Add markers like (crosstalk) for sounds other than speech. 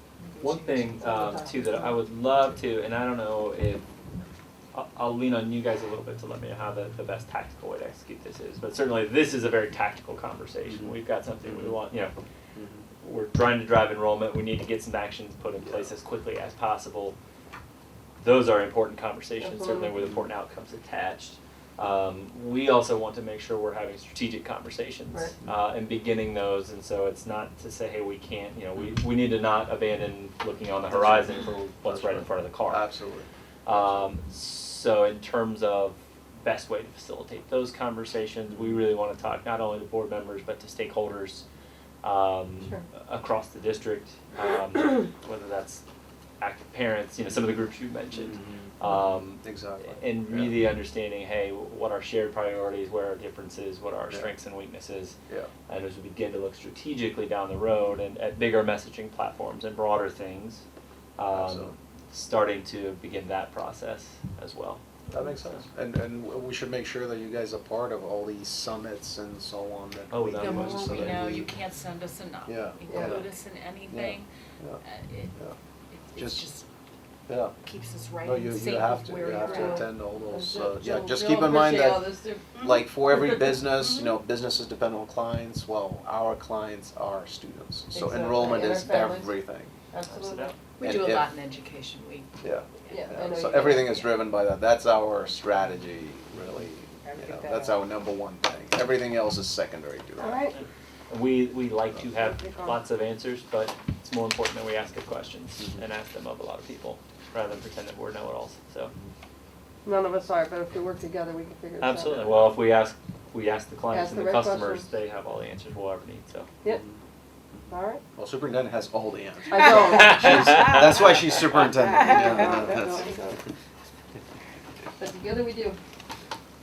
One thing um, too that I would love to, and I don't know if I'll, I'll lean on you guys a little bit to let me know how the, the best tactical way to execute this is. But certainly, this is a very tactical conversation. We've got something we want. You know, we're trying to drive enrollment. We need to get some actions put in place as quickly as possible. Those are important conversations, certainly with important outcomes attached. Um, we also want to make sure we're having strategic conversations Right. uh, and beginning those. And so it's not to say, hey, we can't, you know, we, we need to not abandon looking on the horizon for what's That's right in right. front of the car. Absolutely. Um, so in terms of best way to facilitate those conversations, we really want to talk not only to board members but to stakeholders um, Sure. across the district, um, whether that's active parents, you know, some of the groups you mentioned. Um, Mm-hmm. Exactly. and Yeah. really understanding, hey, what our shared priorities, where our differences, what our Yeah. strengths and weaknesses, Yeah, and as we begin to look strategically down the road and at bigger messaging platforms and broader things, Absolutely. um, starting to begin that process as well. that makes sense. And, and w- we should make sure that you guys are part of all these summits and so on that. Oh, we without do, The much more so we that know, we- you can't send us enough. Yeah, Include yeah. us in anything. Yeah, Uh, It yeah, it- it Just- just yeah. keeps us right No, you, in you sync have with to, where you you're have at. to at. attend all those, Jill- uh, yeah, Jill- just Jill keep in mind appreciate that all this too. Mm-hmm. like for every (laughs) business, you Mm-hmm. know, businesses depend on clients, well, our clients are students. So Exactly, enrollment and our is families. everything, Absolutely. Absolutely. We And do a if- lot in education, we, yeah. Yeah, yeah. I know So you do. everything is driven by that, that's our strategy, really, I you get know, that. that's our number one thing, everything else is secondary to that. All right. And We, we like Oh. to have lots of answers, but it's more important that we ask good questions Mhm. and ask them of a lot of people, rather than pretend that we're know-it-alls, so. None of us are, but if we work together, we can figure this out. Absolutely, well, if we ask, we ask the Ask clients and the the right customers, questions. they have all the answers we'll ever need, so. Yep, all right. Well, superintendent has all the answers. I (laughs) don't. (laughs) She's- That's why she's superintendent, yeah, I no, don't, I that's- don't, I don't. But together we do.